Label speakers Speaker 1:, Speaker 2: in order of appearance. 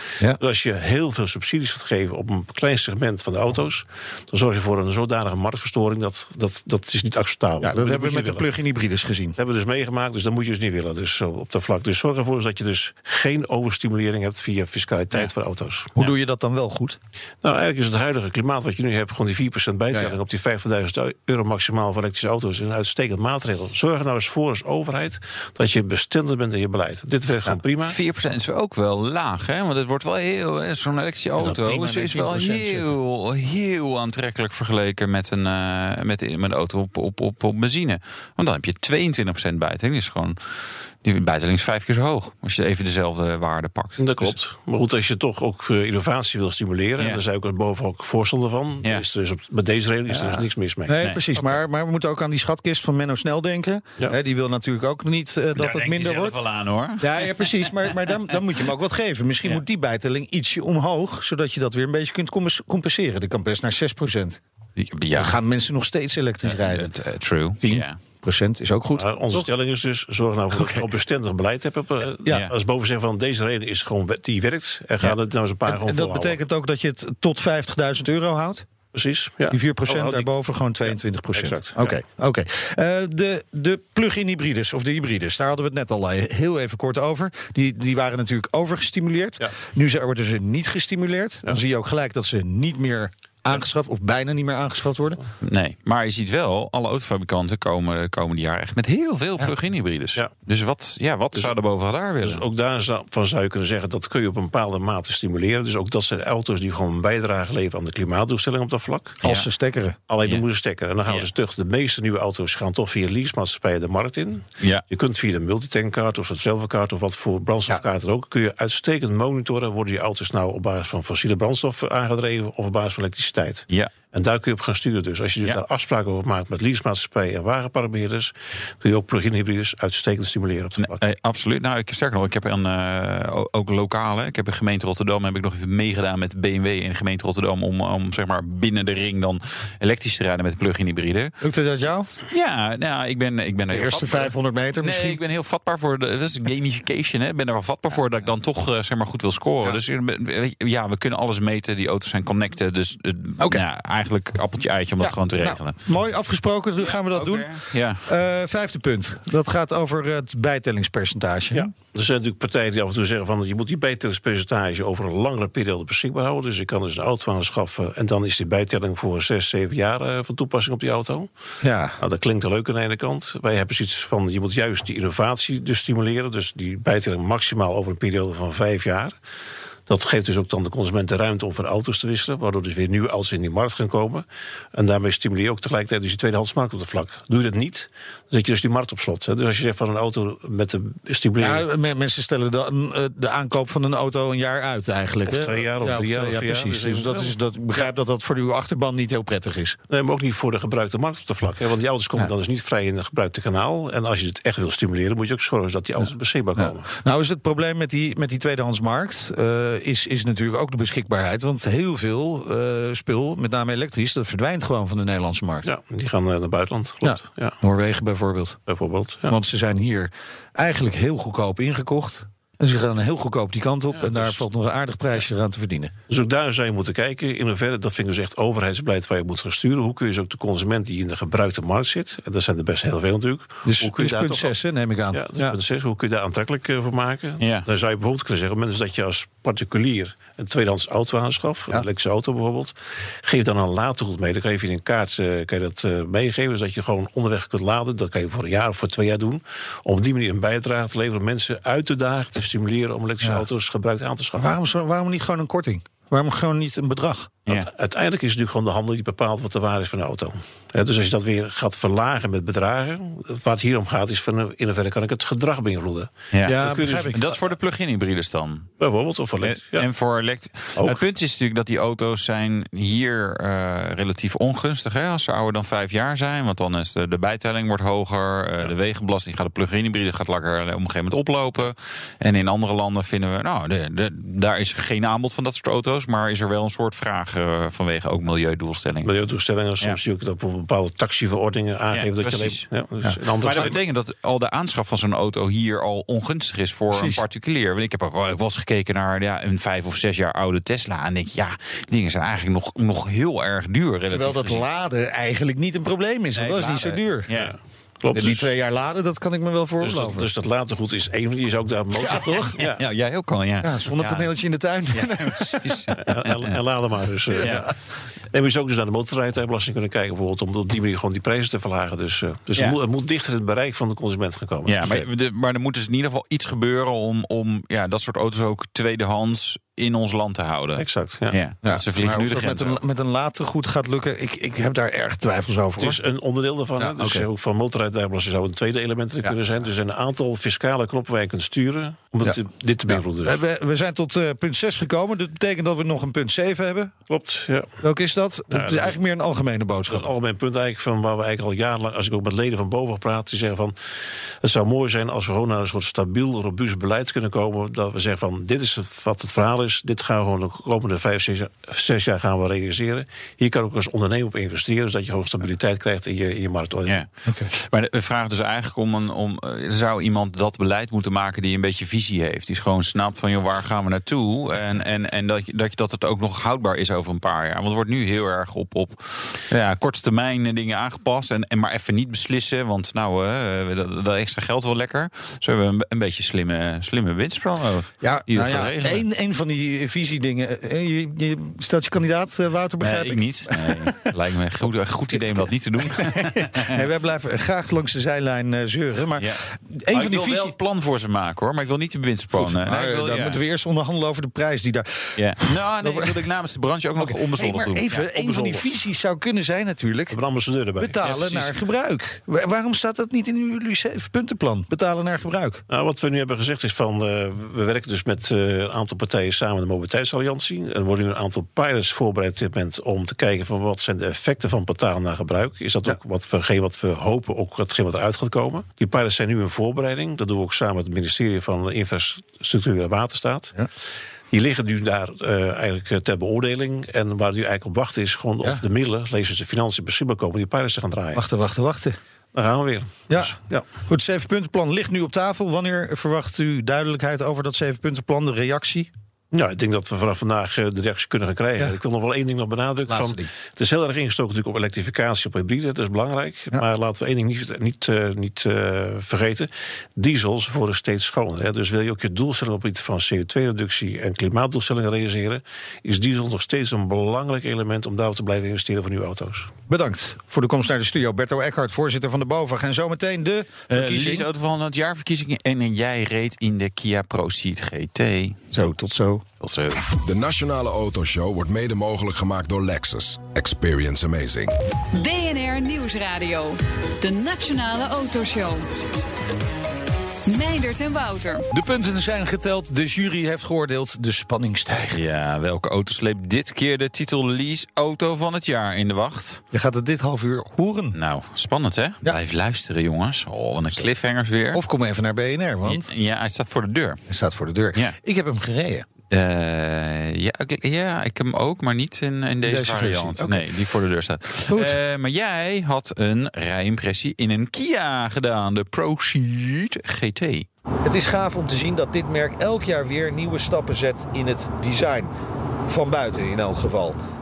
Speaker 1: Ja.
Speaker 2: Dus als je heel veel subsidies gaat geven op een klein segment van de auto's... dan zorg je voor een zodanige marktverstoring, dat, dat, dat is niet acceptabel.
Speaker 1: Ja, dat
Speaker 2: moet
Speaker 1: hebben we
Speaker 2: je
Speaker 1: met de
Speaker 2: willen.
Speaker 1: plug-in hybrides gezien.
Speaker 2: Dat hebben we dus meegemaakt, dus dat moet je dus niet willen dus eh, op dat vlak. Dus zorg ervoor dus dat je dus geen overstimulering hebt via fiscaliteit voor auto's.
Speaker 1: Hoe doe je dat dan wel goed?
Speaker 2: Nou, eigenlijk is het huidige klimaat wat je nu hebt, gewoon die 4% bijtelling
Speaker 1: Ja, ja.
Speaker 2: op die 50.000 euro maximaal voor elektrische auto's, is een uitstekend maatregel. Zorg er nou eens voor als overheid dat je bestendig bent in je beleid. Dit werkt gewoon prima.
Speaker 3: 4% is ook wel laag, hè? Want het wordt wel heel. eh, Zo'n elektrische auto
Speaker 1: prima
Speaker 3: is, is
Speaker 1: met
Speaker 3: wel
Speaker 1: 10%
Speaker 3: heel, heel aantrekkelijk vergeleken met een, eh, met, met een auto op, op, op, op benzine. Want dan heb je 22% bijtelling. Is gewoon, die bijtelling is vijf keer zo hoog. Als je even dezelfde waarde pakt.
Speaker 2: Dat klopt. Dus Maar goed, als je toch ook eh, innovatie wil stimuleren,
Speaker 3: Ja.
Speaker 2: en daar zijn we ook boven ook voorstander van,
Speaker 3: Ja.
Speaker 2: is er dus op, met deze reden is er dus niks mis mee.
Speaker 1: Nee, precies. Maar, maar we moeten ook aan die schatkist van Menno Snel denken.
Speaker 2: Ja.
Speaker 1: Hè, die wil natuurlijk ook niet eh, dat het minder wordt.
Speaker 3: wel aan hoor.
Speaker 1: Ja, ja, precies. Maar, maar dan, dan moet je hem ook wat geven. Misschien moet die bijtelling ietsje omhoog, zodat je dat weer een beetje kunt compens- compenseren. Dat kan best naar 6
Speaker 3: Ja,
Speaker 1: Dan gaan mensen nog steeds elektrisch rijden.
Speaker 3: eh, true.
Speaker 1: 10
Speaker 3: Ja.
Speaker 1: is ook goed.
Speaker 2: Maar onze stelling is dus, zorg nou voor dat je op bestendig beleid hebt. Op, eh,
Speaker 1: Ja.
Speaker 2: Als boven zeggen van deze reden is gewoon, we- die werkt, en gaan het nou eens een paar
Speaker 1: En
Speaker 2: gewoon
Speaker 1: dat
Speaker 2: volhouden.
Speaker 1: betekent ook dat je het tot 50.000 euro houdt?
Speaker 2: Precies. Ja.
Speaker 1: Die 4 procent,
Speaker 2: Oh, oh, die-
Speaker 1: daarboven gewoon 22 procent.
Speaker 2: exact, ja.
Speaker 1: Oké, oké. Eh, de, de plug-in hybrides, of de hybrides, daar hadden we het net al eh, heel even kort over. Die, die waren natuurlijk overgestimuleerd.
Speaker 2: Ja.
Speaker 1: Nu zijn- worden ze niet gestimuleerd. Dan zie je ook gelijk dat ze niet meer aangeschaft, of bijna niet meer aangeschaft worden.
Speaker 3: Nee, maar je ziet wel, alle autofabrikanten komen de komende jaren echt met heel veel plug-in hybrides.
Speaker 2: Ja.
Speaker 3: Dus wat, ja, wat zou er boven gedaan willen?
Speaker 2: Dus ook daar zou- van zou je kunnen zeggen dat kun je op een bepaalde mate stimuleren. Dus ook dat zijn auto's die gewoon een bijdrage leveren aan de klimaatdoelstelling op dat vlak.
Speaker 1: Als
Speaker 3: Ja.
Speaker 1: ze stekkeren.
Speaker 2: Alleen de
Speaker 3: Ja.
Speaker 2: moeder stekker. En dan gaan we
Speaker 3: Ja.
Speaker 2: dus terug. De meeste nieuwe auto's gaan toch via leasemaatschappijen de markt in.
Speaker 3: Ja.
Speaker 2: Je kunt via de multitankkaart of zelfkaart of wat voor brandstofkaart er ook. Kun je uitstekend monitoren. Worden die auto's nou op basis van fossiele brandstof aangedreven of op basis van elektriciteit?
Speaker 3: Ja.
Speaker 2: En daar kun je op gaan sturen. Dus als je dus
Speaker 3: Ja.
Speaker 2: daar afspraken over maakt met leasemaatschappijen en wagenparameters, kun je ook plug-in hybrides uitstekend stimuleren op dat vlak.
Speaker 3: Eh, absoluut. Nou, ik, sterker nog, ik heb een, eh, o- ook lokale. Ik heb in gemeente Rotterdam heb ik nog even meegedaan met BMW in de gemeente Rotterdam om, om zeg maar binnen de ring dan elektrisch te rijden met plug-in hybride.
Speaker 1: Lukte dat jou?
Speaker 3: Ja, nou, ik ben, ik ben
Speaker 1: De
Speaker 3: er heel
Speaker 1: eerste
Speaker 3: vatbaar-
Speaker 1: 500 meter misschien?
Speaker 3: Nee, ik ben heel vatbaar voor. De, dat is gamification. Hè. Ik ben er wel vatbaar voor dat ik dan toch eh, zeg maar goed wil scoren. Dus eh, weet je, ja, we kunnen alles meten. Die auto's zijn connected. Dus eh,
Speaker 1: Oké.
Speaker 3: nou, eigenlijk appeltje eitje om dat
Speaker 1: Ja,
Speaker 3: gewoon te
Speaker 1: nou,
Speaker 3: regelen.
Speaker 1: mooi afgesproken, nu gaan we dat
Speaker 3: ook
Speaker 1: doen.
Speaker 3: weer. Ja.
Speaker 1: Eh, vijfde punt. Dat gaat over het bijtellingspercentage.
Speaker 2: Ja, er zijn natuurlijk partijen die af en toe zeggen van je moet die bijtellingspercentage over een langere periode beschikbaar houden. Dus je kan dus een auto aanschaffen en dan is die bijtelling voor 6, 7 jaar eh, van toepassing op die auto.
Speaker 1: Ja.
Speaker 2: Nou, dat klinkt leuk aan de ene kant. Wij hebben zoiets van je moet juist die innovatie dus stimuleren. Dus die bijtelling maximaal over een periode van 5 jaar. Dat geeft dus ook dan de consument de ruimte om van auto's te wisselen, waardoor dus weer nieuwe auto's in die markt gaan komen. En daarmee stimuleer je ook tegelijkertijd dus die tweedehandsmarkt op dat vlak. Doe je dat niet, dan zet je dus die markt op slot. hè. Dus als je zegt van een auto met de stimulering.
Speaker 1: Ja, me- mensen stellen dan eh, de aankoop van een auto een jaar uit eigenlijk.
Speaker 2: Of
Speaker 1: hè?
Speaker 2: twee jaar, of
Speaker 1: Ja,
Speaker 2: drie jaar, of vier jaar.
Speaker 1: precies.
Speaker 2: Dus
Speaker 1: Dus dat is, dat, ik begrijp dat dat voor uw achterban niet heel prettig is.
Speaker 2: Nee, maar ook niet voor de gebruikte markt op de vlak. Hè? Want die auto's komen dan dus niet vrij in het gebruikte kanaal. En als je het echt wil stimuleren, moet je ook zorgen dat die auto's beschikbaar komen.
Speaker 1: Nou is het probleem met die, met die tweedehandsmarkt eh, is, is natuurlijk ook de beschikbaarheid. Want heel veel eh, spul, met name elektrisch, dat verdwijnt gewoon van de Nederlandse markt.
Speaker 2: Ja, die gaan eh, naar het buitenland, klopt. Ja.
Speaker 1: Noorwegen bijvoorbeeld.
Speaker 2: bijvoorbeeld. Ja.
Speaker 1: Want ze zijn hier eigenlijk heel goedkoop ingekocht. En ze gaan heel goedkoop die kant op. en daar valt nog een aardig prijsje aan te verdienen.
Speaker 2: Dus ook daar zou je moeten kijken. In hoeverre, dat vind ik dus echt overheidsbeleid waar je moet gaan sturen. Hoe kun je dus ook de consument die in de gebruikte markt zit... en dat zijn er best heel veel natuurlijk...
Speaker 1: Dus,
Speaker 2: hoe kun
Speaker 1: dus
Speaker 2: je daar
Speaker 1: punt
Speaker 2: toch
Speaker 1: 6, neem ik aan.
Speaker 2: Ja, dus dat is punt zes. Hoe kun je daar aantrekkelijk eh, voor maken?
Speaker 3: Ja.
Speaker 2: Dan zou je bijvoorbeeld kunnen zeggen... op het moment dat je als particulier een tweedehands auto aanschaft... een elektrische auto bijvoorbeeld... geef dan een laadtoegoed mee. Dan kan je via een kaart eh, kan je dat eh, meegeven... zodat je gewoon onderweg kunt laden. Dat kan je voor een jaar of voor twee jaar doen. Om op die manier een bijdrage te leveren... om mensen uit te dagen, te stimuleren... om elektrische auto's gebruikt aan te schaffen.
Speaker 1: Waarom, zo- waarom niet gewoon een korting? Waarom gewoon niet een bedrag?
Speaker 3: Ja.
Speaker 2: Uiteindelijk is het natuurlijk gewoon de handel die bepaalt wat de waarde is van een auto. Hè, dus als je dat weer gaat verlagen met bedragen, het- waar het hier om gaat is van eh, in hoeverre kan ik het gedrag beïnvloeden.
Speaker 1: Ja,
Speaker 3: Ja.
Speaker 2: kun je
Speaker 1: begrijp
Speaker 2: dus-
Speaker 1: ik.
Speaker 3: En dat is voor de plug-in hybrides dan.
Speaker 2: Bijvoorbeeld, of alleen. Ja.
Speaker 3: En voor elekt-
Speaker 2: Ook.
Speaker 3: Het punt is natuurlijk dat die auto's zijn hier eh relatief ongunstig. Hè? Als ze ouder dan vijf jaar zijn. Want dan is de, de bijtelling wordt hoger. eh, De wegenbelasting gaat de plug-in hybride gaat lekker op een gegeven moment oplopen. En in andere landen vinden we... Nou, de, de- daar is geen aanbod van dat soort auto's. Maar is er wel een soort vraag eh, vanwege ook milieudoelstellingen.
Speaker 2: Milieudoelstellingen,
Speaker 3: Ja.
Speaker 2: soms zie ik dat bijvoorbeeld bepaalde taxiverordeningen aangeven
Speaker 3: Ja,
Speaker 2: dat je
Speaker 3: precies.
Speaker 2: alleen. Ja, dus een andere
Speaker 3: Maar dat
Speaker 2: tijd-
Speaker 3: betekent dat al de aanschaf van zo'n auto hier al ongunstig is voor
Speaker 1: Precies.
Speaker 3: een particulier. Want ik heb ook wel ik was gekeken naar ja, een vijf of zes jaar oude Tesla. En denk, ja, die dingen zijn eigenlijk nog, nog heel erg duur. Relatief
Speaker 1: Terwijl dat
Speaker 3: gezien.
Speaker 1: laden eigenlijk niet een probleem is. Want
Speaker 3: Nee,
Speaker 1: dat is niet zo
Speaker 3: laden.
Speaker 1: duur.
Speaker 3: Ja.
Speaker 2: klopt.
Speaker 1: Die
Speaker 2: Dus-
Speaker 1: twee jaar laden, dat kan ik me wel
Speaker 2: dus, dat,
Speaker 1: voorstellen.
Speaker 2: dus dat latergoed is één van die is ook daar mogelijk. Ja, toch? Ja.
Speaker 3: Ja, jij ook al, ja.
Speaker 1: ja, zonnepaneeltje in de tuin.
Speaker 3: Ja, precies.
Speaker 2: En, en, en laden maar dus. eh,
Speaker 3: Ja.
Speaker 2: Nee, maar je zou ook dus naar de motorrijtuigbelasting kunnen kijken, bijvoorbeeld, om op die manier gewoon die prijzen te verlagen. Dus, eh, dus
Speaker 3: Ja.
Speaker 2: het, moet, het moet dichter in het bereik van de consument gaan komen.
Speaker 3: Ja, maar, de- maar er moet dus in ieder geval iets gebeuren om, om ja, dat soort auto's ook tweedehands in ons land te houden.
Speaker 2: Exact. Ja.
Speaker 3: Ja, want ze vliegen nu de
Speaker 1: met,
Speaker 3: grens
Speaker 1: een,
Speaker 3: over.
Speaker 1: met een later goed gaat lukken, ik, ik heb daar erg twijfels over.
Speaker 2: Het
Speaker 1: hoor.
Speaker 2: is een onderdeel daarvan. hè. dus
Speaker 1: oké.
Speaker 2: ook van motorrijtuigbelasting zou een tweede element erin kunnen zijn. Dus er zijn een aantal fiscale knoppen waar je kunt sturen om dat
Speaker 1: Ja.
Speaker 2: te- dit te beïnvloeden.
Speaker 1: Eh, we, we zijn tot eh, punt 6 gekomen. Dat betekent dat we nog een punt 7 hebben.
Speaker 2: Klopt. Ja.
Speaker 1: Welk is dat? dat is eigenlijk meer een algemene
Speaker 2: Dat is
Speaker 1: boodschap.
Speaker 2: het algemeen punt eigenlijk van waar we eigenlijk al jarenlang, als ik ook met leden van boven praat, die zeggen van het zou mooi zijn als we gewoon naar een soort stabiel, robuust beleid kunnen komen. Dat we zeggen van dit is wat het verhaal is. Dit gaan we gewoon de komende vijf, zes, jaar- zes jaar gaan we realiseren. Hier kan ook als ondernemer op investeren, zodat je gewoon stabiliteit krijgt in je, in je markt.
Speaker 3: Ja. Maar de vraag dus eigenlijk om een om eh, zou iemand dat beleid moeten maken die een beetje visie heeft. Die is gewoon snapt van joh, waar gaan we naartoe? En, en, en dat, je, dat, je, dat het ook nog houdbaar is over een paar jaar. Want het wordt nu heel erg op, op ja, korte termijn eh, dingen aangepast. En, en maar even niet beslissen. Want nou, eh, dat, dat extra geld wel lekker. Zo hebben we een, een beetje slimme, slimme winstplan nodig.
Speaker 1: Ja,
Speaker 3: Die dat
Speaker 1: nou
Speaker 3: gaat
Speaker 1: ja
Speaker 3: regelen.
Speaker 1: een, een van die visiedingen. eh, Je, je stelt je kandidaat, eh, Wouter, begrijp
Speaker 3: Nee, ik niet. Nee, lijkt me een goed, een goed idee om dat niet te doen.
Speaker 1: Hey, wij blijven graag langs de zijlijn eh, zeuren. Maar
Speaker 3: Ja.
Speaker 1: een
Speaker 3: Maar
Speaker 1: van
Speaker 3: ik
Speaker 1: die
Speaker 3: wil wel
Speaker 1: visie...
Speaker 3: het plan voor ze maken hoor, maar ik wil niet de winstplan. Nee,
Speaker 1: Maar,
Speaker 3: ik
Speaker 1: eh,
Speaker 3: wil-
Speaker 1: dan
Speaker 3: ja.
Speaker 1: moeten we eerst onderhandelen over de prijs die daar...
Speaker 3: Ja. Nou, nee, dat wil ik namens de branche ook nog
Speaker 1: Hey,
Speaker 3: onbezoldigd
Speaker 1: maar
Speaker 3: doen.
Speaker 1: even,
Speaker 3: Ja.
Speaker 1: een van die visies zou kunnen zijn natuurlijk...
Speaker 2: hebben ambassadeur erbij.
Speaker 1: Betalen
Speaker 3: Ja, precies.
Speaker 1: naar gebruik. Wa- Waarom staat dat niet in uw LUCF puntenplan? Betalen naar gebruik.
Speaker 2: Nou, wat we nu hebben gezegd is van, eh, we werken dus met eh, een aantal partijen samen de Mobiliteitsalliantie. Er worden nu een aantal pilots voorbereid op dit moment om te kijken van wat zijn de effecten van betalen naar gebruik. Is dat ook wat we, hetgeen wat we hopen, ook hetgeen wat eruit gaat komen? Die pilots zijn nu in voorbereiding. Dat doen we ook samen met het ministerie van Infrastructuur en Waterstaat. Die liggen nu daar eh, eigenlijk eh, ter beoordeling. En waar nu eigenlijk op wacht is gewoon of de middelen, lees dus de financiën, beschikbaar komen om die pilots te gaan draaien.
Speaker 1: Wachten, wachten, wachten.
Speaker 2: Daar gaan we weer.
Speaker 1: Ja.
Speaker 2: Dus, ja.
Speaker 1: Goed, het zevenpuntenplan ligt nu op tafel. Wanneer verwacht u duidelijkheid over dat zevenpuntenplan, de reactie?
Speaker 2: Nou, ik denk dat we vanaf vandaag eh, de reactie kunnen gaan krijgen.
Speaker 1: Ja.
Speaker 2: Ik wil nog wel één ding nog benadrukken.
Speaker 1: Laatste
Speaker 2: Van,
Speaker 1: ding.
Speaker 2: het is heel erg ingestoken natuurlijk op elektrificatie, op hybride. Dat is belangrijk. Maar laten we één ding niet, niet, eh, niet eh, vergeten. Diesels worden steeds schoner. Hè. Dus wil je ook je doelstelling op het gebied van CO2-reductie en klimaatdoelstellingen realiseren... is diesel nog steeds een belangrijk element om daarop te blijven investeren voor nieuwe auto's.
Speaker 1: Bedankt voor de komst naar de studio. Berto Eckhart, voorzitter van de BOVAG. En zometeen de
Speaker 3: Eh,
Speaker 1: verkiezing.
Speaker 3: leaseauto van het jaarverkiezingen. En eh, jij reed in de Kia ProSeed GT.
Speaker 1: zo, tot zo.
Speaker 3: Dat is, eh,
Speaker 4: De Nationale Autoshow wordt mede mogelijk gemaakt door Lexus. Experience amazing.
Speaker 5: BNR Nieuwsradio. De Nationale Autoshow. Meindert en Wouter.
Speaker 1: De punten zijn geteld, de jury heeft geoordeeld, de spanning stijgt.
Speaker 3: Ja, welke auto sleept dit keer de titel Lease Auto van het jaar in de wacht?
Speaker 1: Je gaat het dit half uur horen.
Speaker 3: Nou, spannend hè? Blijf luisteren jongens. Oh, wat een cliffhangers weer.
Speaker 1: Of kom even naar BNR, want
Speaker 3: Ja, hij staat voor de deur.
Speaker 1: hij staat voor de deur.
Speaker 3: Ja.
Speaker 1: Ik heb hem gereden.
Speaker 3: Eh, ja, ik, ja, ik heb hem ook, maar niet in, in deze,
Speaker 1: Deze versie,
Speaker 3: variant.
Speaker 1: oké.
Speaker 3: Nee, die voor de deur staat.
Speaker 1: Goed.
Speaker 3: Eh, maar jij had een rijimpressie in een Kia gedaan. De ProSeed GT.
Speaker 1: Het is gaaf om te zien dat dit merk elk jaar weer nieuwe stappen zet in het design. Van buiten in elk geval.